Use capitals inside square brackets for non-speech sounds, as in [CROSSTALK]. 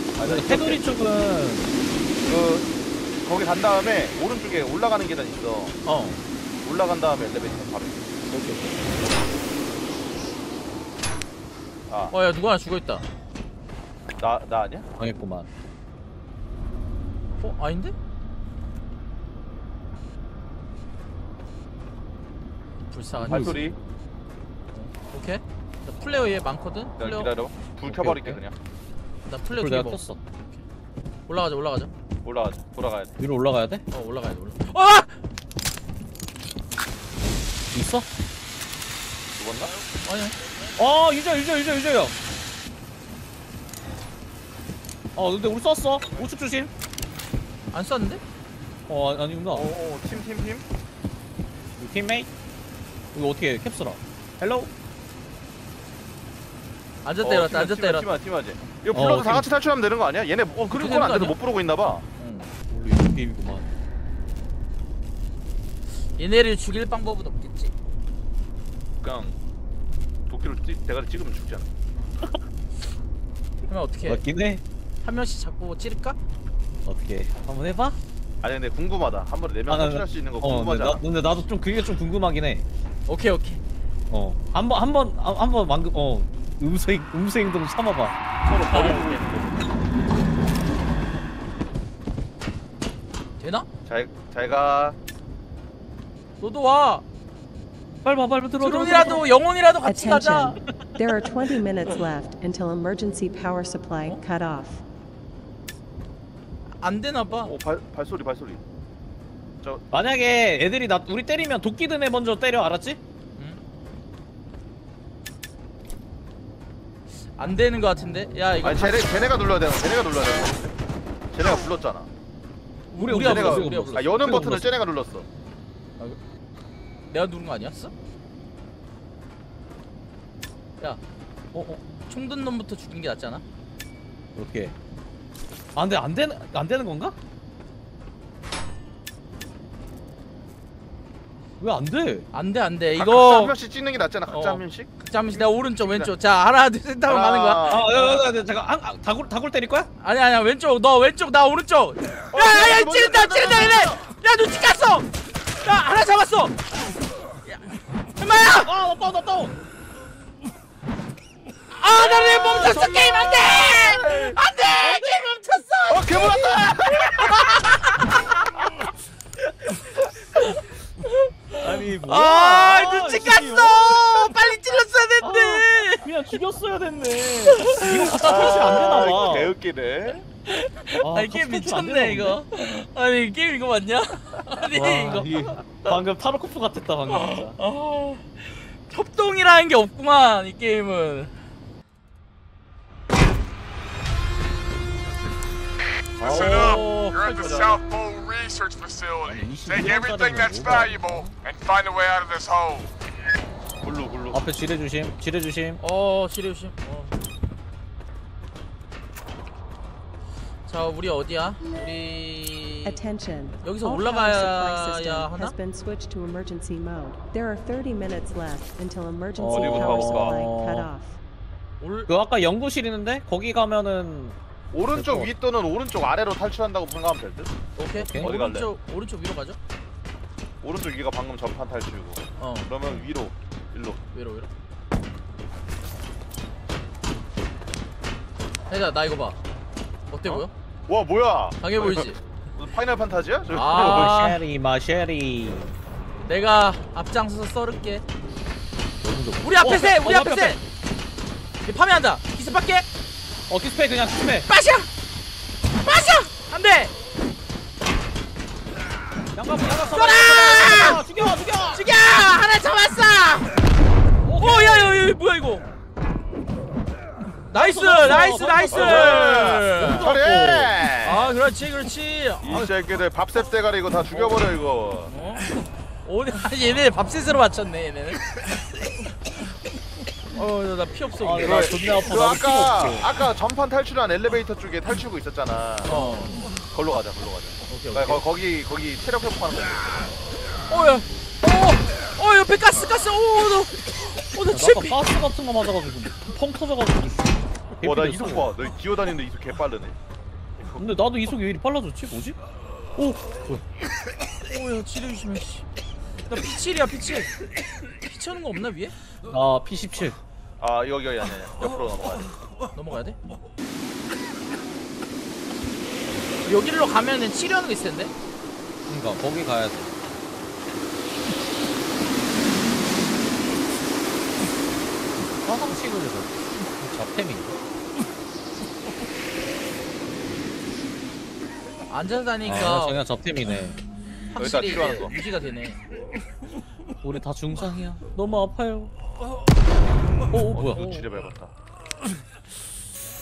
아니 테두리 쪽은 그 거기 간 다음에 오른쪽에 올라가는 계단 있어 어. 올라간 다음에 엘리베이터 바로 있어 아, 어야 누가 하나 죽어 있다. 나, 나 아니야? 망했구만. 어 아닌데? 불쌍한. 발소리 오케이. 나 플레이어 얘 많거든. 기다려, 플레이어. 기다려 불 켜버릴게 오케이. 그냥 나 플레이어 불 두개 내가 먹었어. 켰어. 올라가자 올라가자. 올라가자 돌아가야 돼 위로 올라가야 돼? 어 올라가야 돼 올라. 아! 있어? 죽었나? 아니야. 어 유저 유저 유저 유저요. 어 근데 우리 썼어. 우측 조심. 안 쐈는데? 어 아니- 아니구나. 오오 팀팀 팀 우리 팀메이트. 이거 어떻게 해? 캡슐아. 헬로. 앉았다 일어났다 앉았다 일어났다. 팀하지 팀하지 이거 어, 불러서 다 팀. 같이 탈출하면 되는 거 아니야? 얘네 어 그리고 그건 안 돼도 못 부르고 있나봐 응. 우리 이런 게임이구만. 얘네를 죽일 방법은 없겠지. 그냥 도끼로 찌, 대가리 찍으면 죽잖아 그러면 어떻게? 해? 맞긴 해. 한 명씩 자꾸 찌를까? 어떻게 해? 한번 해봐. 아니 근데 궁금하다 한 번에 네명 아, 나- 탈출할 수 있는 거 어 근데, 궁금하지 나? 근데 나도 좀 그게 좀 궁금하긴 해. 오케이 오케이. 어. 한번 한번 한번 방금 어 음수행 음수행 좀 참아봐. 서로 있겠는데 되나? 잘, 잘 가 너도 와. 빨리 봐 빨리 들어. 드론이라도 영혼이라도 같이 가자. Attention. There are 20 minutes left until emergency power supply cut off. 안 되나 봐. 오 발, 발소리 발소리 저 만약에 애들이 나 우리 때리면 도끼든 애 먼저 때려 알았지? 안 되는 것 같은데. 야 이거 아니 쟤네, 쟤네가 눌러야 되는 쟤네가 눌러야 되는 쟤네가 불렀잖아 우리 우리가 우리가 불렀어. 우리가 우리가 불렀어. 아 여는 버튼을. 쟤네가 눌렀어 내가 누른 거 아니었어? 야, 어, 어. 총 든 놈부터 죽이는 게 낫지 않아? 어떻게? 아, 근데 안 되는 안 되는 건가? 왜 안 돼? 안 돼, 안 돼. 각- 각자 한 이거 명씩 찍는 게 낫잖아. 각자 어. 한 명씩. 잠시 내가 오른쪽, 왼쪽. 자, 하나, 둘, 셋 하면 가는 거야. 아, 야, 야, 야, 잠깐, 아, 아, 다굴 다굴 때릴 거야? 아니 아니야 왼쪽 너 왼쪽 나 오른쪽 야야야 찌른다 먼저, 찌른다 먼저, 얘네 야 눈치 깠어 야 하나 잡았어 야 엄마야 아, 나 다운, 나 다운. 아 나를 멈췄어 게임 안돼 안돼 게임 멈췄어 어 괴물 왔다. 아 눈치 깠어 빨리 찔렀어야 됐는데 아, 그냥 죽였어야 됐네. [LAUGHS] 이거 갖다 안 되나 봐. 아, 개웃기네. 아, 아니 게임 미쳤네 이거 아니 게임 이거 맞냐 아니 와, 이거 이- 방금 타로코프 같았다 방금 진짜. 아, 협동이라는 게 없구만 이 게임은 up. You're at the South Pole Research Facility. Take everything that's valuable and find a way out of this hole. 블루 블루. 앞에 지뢰 조심, 지뢰 조심. 어 시리우심 어. 자 우리 어디야? 우리 Attention. 여기서 All 올라가야 power supply system 하나? has been switched to emergency mode. There are 30 minutes left until emergency 어디부터 power supply cut off. 올 그 아까 연구실 있는데 거기 가면은 오른쪽. 위 또는 오른쪽 아래로 탈출한다고 생각하면 될 듯. 오케이, 오케이. 어디 갈래? 오른쪽 오른쪽 위로 가죠? 오른쪽 위가 방금 전판 탈출이고. 어 그러면 위로 일로. 위로 위로. 혜자 나 이거 봐. 어때 보여? 와 뭐야? 강해 보이지? [LAUGHS] 무슨 파이널 판타지야? 저 아. [LAUGHS] 마쉐리 마쉐리. 내가 앞장서서 썰을게. 우리 앞에 어, 세, 어, 우리 앞에, 앞에 세. 얘 파밍한다. 기습 밖에. 어 키스페 그냥 키스페. 빠샤. 빠샤. 안 돼. 양가 양가 써. 쏘라! 죽여 죽여. 죽여! 하나 잡았어. 오, 야, 야, 야, 뭐야 이거? 나이스, 나이스. 나이스. 잘해. 아, 그렇지, 그렇지. 이 새끼들 밥셉 대가리 이거 다 죽여버려 이거. 어? 아니, 얘네 밥셋으로 맞췄네 얘네는. 어, 나 피 없어. 아. 나 존나 아파. 그 나도 피가 아까 없어. 아까 전판 탈출한 엘리베이터 쪽에 탈출구 있었잖아. 어, 걸로 가자, 걸로 가자. 오케이, 나 오케이. 거, 거기 거기 체력 회복하는 거. 어, 야, 어, 어, 옆에 가스, 가스. 오, 너, 어, 나나 진짜 아까 피. 가스 같은 거 맞아가지고 펑 터져가지고. 와나 이속. 봐. 너 기어다니는데 이속 개 빠르네. 근데 나도 이속이 왜 이리 빨라졌지? 뭐지? 오, 뭐야? 오, 야, 치료 조심해. 씨. 나 P7이야, P7. P 쳐는 거 없나 위에? 나 P17. 아 여기 여기 아니야. 옆으로 넘어가야 돼. 넘어가야 돼? 여기로 가면은 치료하는 거 있을 텐데. 그러니까 거기 가야 돼. 화상식을 해서 잡템인가? 앉아서 아, 다니니까 그냥 잡템이네. 여기다 확실히 거. 유지가 되네. 우리 다 중상이야. 너무 아파요. 어, 어 뭐야? 이거 지뢰 밟았다.